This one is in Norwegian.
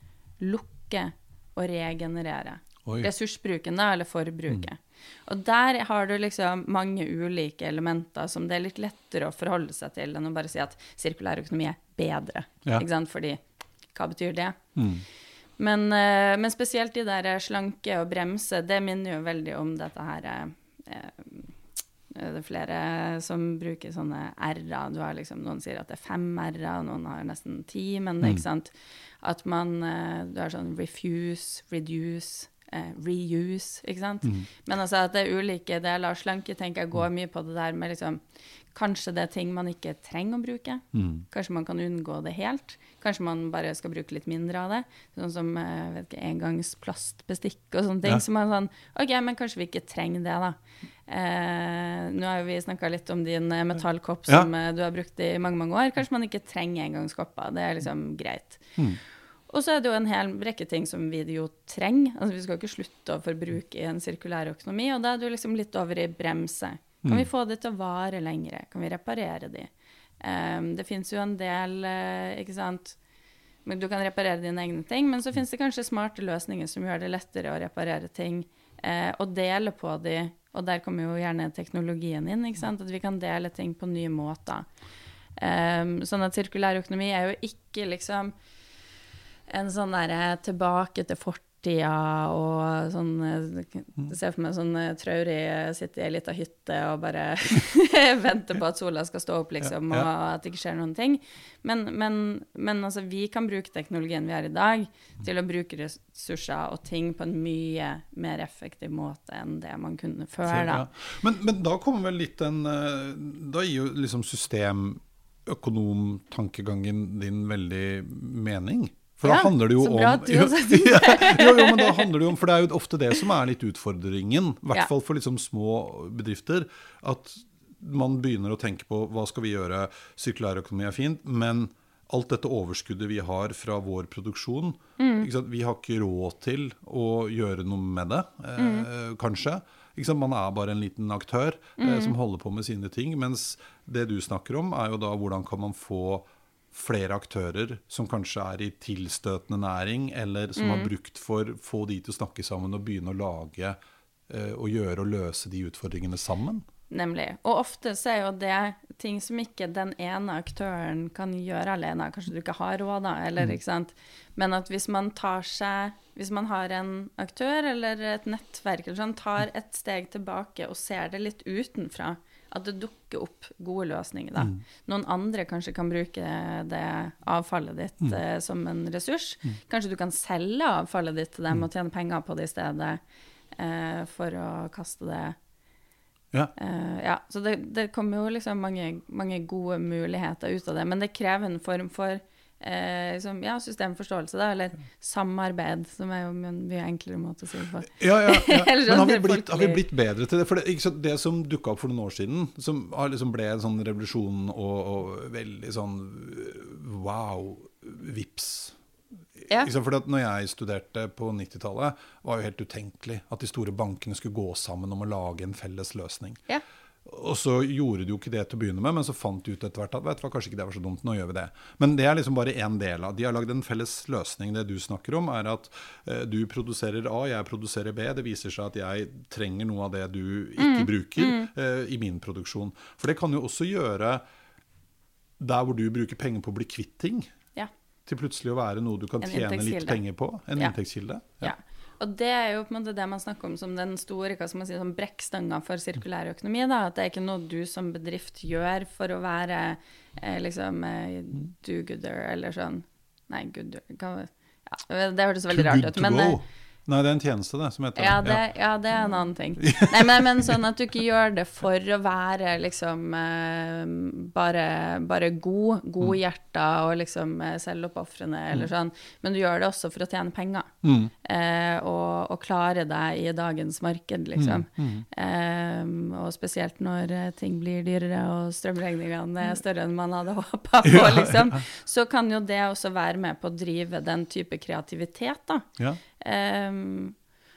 lukker og regenererer. Oi. Ressursbruken, da, eller forbruket. Og der har du liksom mange ulike elementer som det er litt lettere å forholde seg til enn å bare si at sirkulær økonomi er bedre. Ja. Ikke sant? Fordi hva betyr det? Mm. Men, eh, men spesielt de der slanke og bremse, det minner jo veldig om dette her eh, eh, Det er flere som bruker sånne r-er. Du har liksom, noen sier at det er fem r-er, og noen har nesten ti. Men Mm. ikke sant? At man Du har sånn refuse, reduce, eh, reuse, ikke sant? Mm. Men altså at det er ulike deler. av Slanke tenker jeg går mye på det der med liksom Kanskje det er ting man ikke trenger å bruke. Mm. Kanskje man kan unngå det helt. Kanskje man bare skal bruke litt mindre av det. Sånn som jeg vet ikke, engangsplastbestikk og sånne ting. Ja. man er sånn OK, men kanskje vi ikke trenger det, da. Eh, nå har vi snakka litt om din eh, metallkopp som ja. du har brukt i mange mange år. Kanskje man ikke trenger engangskopper. Det er liksom greit. Mm. Og så er det jo en hel rekke ting som vi jo trenger. Altså Vi skal ikke slutte å forbruke i en sirkulær økonomi, og da er du liksom litt over i bremse. Kan vi få det til å vare lengre? Kan vi reparere de? Um, det fins jo en del, uh, ikke sant Du kan reparere dine egne ting, men så fins det kanskje smarte løsninger som gjør det lettere å reparere ting uh, og dele på de. Og der kommer jo gjerne teknologien inn, ikke sant? at vi kan dele ting på nye måter. Um, sånn at sirkulær økonomi er jo ikke liksom en sånn derre tilbake til fortida og sånn eh, mm. ser for meg sånn eh, traurig eh, sitte i ei lita hytte og bare vente på at sola skal stå opp, liksom, og at det ikke skjer noen ting. Men, men, men altså, vi kan bruke teknologien vi har i dag, til å bruke ressurser og ting på en mye mer effektiv måte enn det man kunne før. Da. Men, men da kommer vel litt den Da gir jo liksom systemøkonomtankegangen din veldig mening? For da handler det jo om jo, jo, jo, men da handler det jo om For det er jo ofte det som er litt utfordringen, i hvert fall for liksom små bedrifter. At man begynner å tenke på hva skal vi gjøre, sirkulærøkonomi er fint, men alt dette overskuddet vi har fra vår produksjon mm. Vi har ikke råd til å gjøre noe med det, eh, mm. kanskje. Man er bare en liten aktør eh, mm. som holder på med sine ting. Mens det du snakker om, er jo da hvordan kan man få flere aktører som kanskje er i tilstøtende næring, eller som mm. har brukt for å få de til å snakke sammen og begynne å lage eh, og gjøre og løse de utfordringene sammen. Nemlig. Og ofte så er jo det ting som ikke den ene aktøren kan gjøre alene. Kanskje du ikke har råd, da, eller mm. ikke sant. Men at hvis man tar seg Hvis man har en aktør eller et nettverk eller sånn, tar et steg tilbake og ser det litt utenfra, at det dukker opp gode løsninger. Da. Mm. Noen andre kanskje kan bruke det avfallet ditt mm. uh, som en ressurs. Mm. Kanskje du kan selge avfallet ditt til dem mm. og tjene penger på det i stedet uh, for å kaste det. Ja. Uh, ja. Så det, det, kommer jo liksom mange, mange, gode muligheter ut av det. Men det krever en form for eh, som, ja, systemforståelse, da, eller samarbeid, som er jo en mye enklere måte å si det på. Ja, ja, ja. Men har vi, blitt, har vi, blitt, bedre til det? For det, det som dukka opp for noen år siden, som liksom ble en sånn revolusjon og, og veldig sånn wow, vips. Ja. For når jeg studerte på 90-tallet, var jo helt utenkelig at de store bankene skulle gå sammen om å lage en felles løsning. Ja. Og så gjorde du jo ikke det til å begynne med, men så fant du ut etter hvert at vet du hva, kanskje ikke det var så dumt, nå gjør vi det. Men det er liksom bare én del av De har lagd en felles løsning. Det du snakker om, er at eh, du produserer A, jeg produserer B. Det viser seg at jeg trenger noe av det du ikke mm. bruker mm. Eh, i min produksjon. For det kan jo også gjøre der hvor du bruker penger på å bli kvitt ting, ja. til plutselig å være noe du kan tjene litt penger på. En ja. inntektskilde. Ja. ja. Og det er jo på en måte det man snakker om som den store hva skal man si, sånn brekkstanga for sirkulær økonomi. Da. At det er ikke noe du som bedrift gjør for å være eh, liksom eh, do-gooder eller sånn Nei, good ja, Det hørtes veldig rart ut. Men, eh, Nei, det er en tjeneste, det, som heter ja, det. Ja, det er en annen ting. Nei, men, men, sånn at du ikke gjør det for å være liksom eh, bare, bare god, godhjerta mm. og liksom eh, selvoppofrende eller mm. sånn, men du gjør det også for å tjene penger. Mm. Eh, og, og, klare deg i dagens marked, liksom. Mm. mm. Eh, og spesielt når eh, ting blir dyrere og strømregningene er større enn man hadde håpa på, liksom, så kan jo det også være med på å drive den type kreativitet, da. Ja. Um,